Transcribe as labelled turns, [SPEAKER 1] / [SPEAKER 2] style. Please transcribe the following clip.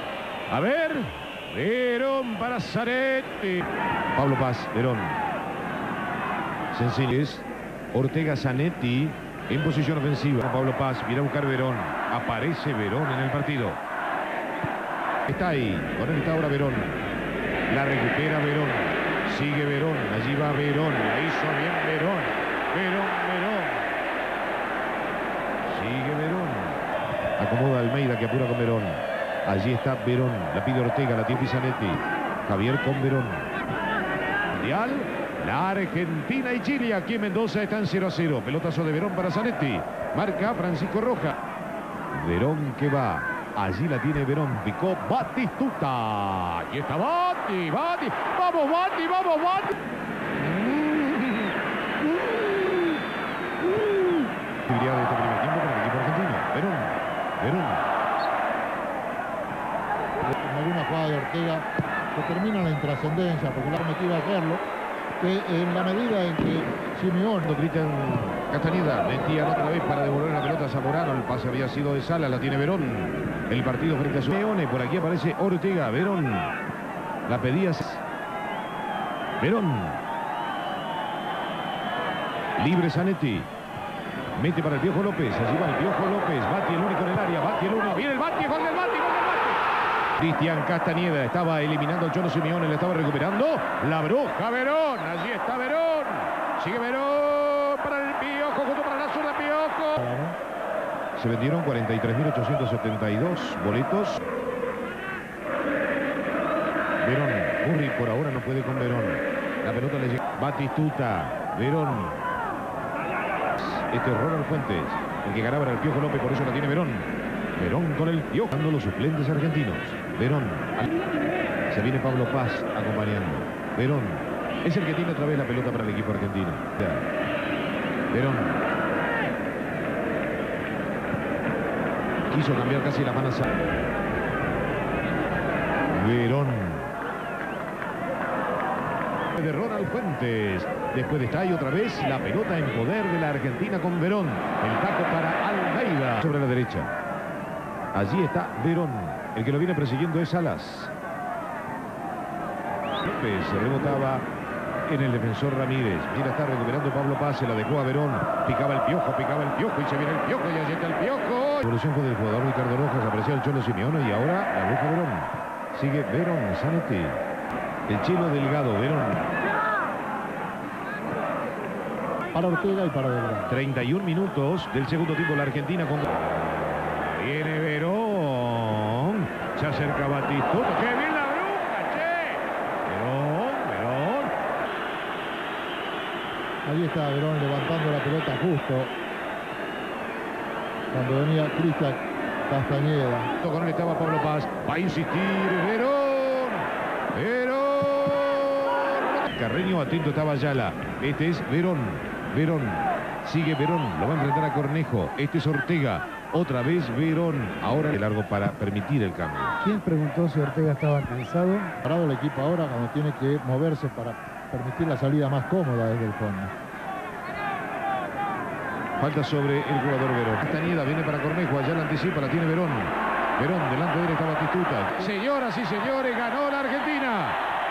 [SPEAKER 1] A ver. Verón para Zanetti. Pablo Paz, Verón. Sencilles. Ortega Zanetti en posición ofensiva. Pablo Paz viene a buscar Verón. Aparece Verón en el partido. Está ahí. Con él está ahora Verón. La recupera Verón. Sigue Verón. Allí va Verón. La hizo bien Verón. Verón, Verón. Sigue Verón. Acomoda Almeida que apura con Verón. Allí está Verón. La pide Ortega. La tiene Zanetti. Javier con Verón. Mundial. La Argentina y Chile aquí en Mendoza están 0 a 0. Pelotazo de Verón para Zanetti. Marca Francisco Roja. Verón que va. Allí la tiene Verón. Picó Batistuta. Y está Bati. Bati. Vamos Bati. Vamos Bati. Actividad de este primer tiempo para el equipo argentino. Verón. Verón.
[SPEAKER 2] En alguna jugada de Ortega que termina la intrascendencia, porque la cometido a hacerlo, que en la medida en que
[SPEAKER 1] Cuando Cristian Castañeda metían otra vez para devolver la pelota a Zamorano. El pase había sido de Sala, la tiene Verón. El partido frente a su Leone. Por aquí aparece Ortega. Verón. La pedías. Verón. Libre Zanetti. Mete para el Piojo López. Allí va el Piojo López. Bati el único en el área. Bati el uno. Viene el Bati. Gol del Bati. Gol del Bati. Cristian Castañeda estaba eliminando al Cholo Simeone. Le estaba recuperando. La bruja Verón. Allí está Verón. Sigue Verón para el Piojo. Junto para la zurda Piojo. Se vendieron 43.872 boletos. Verón. Curry por ahora no puede con Verón. La pelota le llega. Batistuta. Verón. Este es Ronald Fuentes. El que ganaba era el Piojo López, por eso la tiene Verón. Verón con el Piojo. Dando los suplentes argentinos. Verón. Se viene Pablo Paz acompañando. Verón. Es el que tiene otra vez la pelota para el equipo argentino. Verón. Quiso cambiar casi la mano. Verón. De Ronald Fuentes. Después de ahí otra vez la pelota en poder de la Argentina con Verón. El taco para Almeida sobre la derecha. Allí está Verón. El que lo viene persiguiendo es Salas. López rebotaba en el defensor Ramírez. Mira, está recuperando Pablo Paz, se la dejó a Verón. Picaba el piojo, picaba el piojo y se viene el piojo y allí está el piojo. La evolución fue del jugador Ricardo Rojas, apareció el Cholo Simeone y ahora la Verón. Sigue Verón, Zanetti. El chilo delgado, Verón.
[SPEAKER 2] para Ortega y para Belgrano.
[SPEAKER 1] 31 minutos del segundo tiempo la Argentina con... Viene Verón. Se acerca Batistuta. ¡Qué bien la bruja, che! Verón, Verón.
[SPEAKER 2] Ahí está Verón levantando la pelota justo. Cuando venía Cristian Castañeda.
[SPEAKER 1] Con él estaba Pablo Paz. Va a insistir Verón. Verón. Carreño atento estaba Ayala. Este es Verón. Verón. Sigue Verón. Lo va a enfrentar a Cornejo. Este es Ortega. Otra vez Verón. Ahora de largo para permitir el cambio.
[SPEAKER 3] ¿Quién preguntó si Ortega estaba cansado?
[SPEAKER 2] Parado el equipo ahora cuando tiene que moverse para permitir la salida más cómoda desde el fondo.
[SPEAKER 1] Falta sobre el jugador Verón. Castañeda viene para Cornejo. Allá la anticipa. La tiene Verón. Verón. Delante de él está Batistuta. Señoras y señores, ganó la Argentina.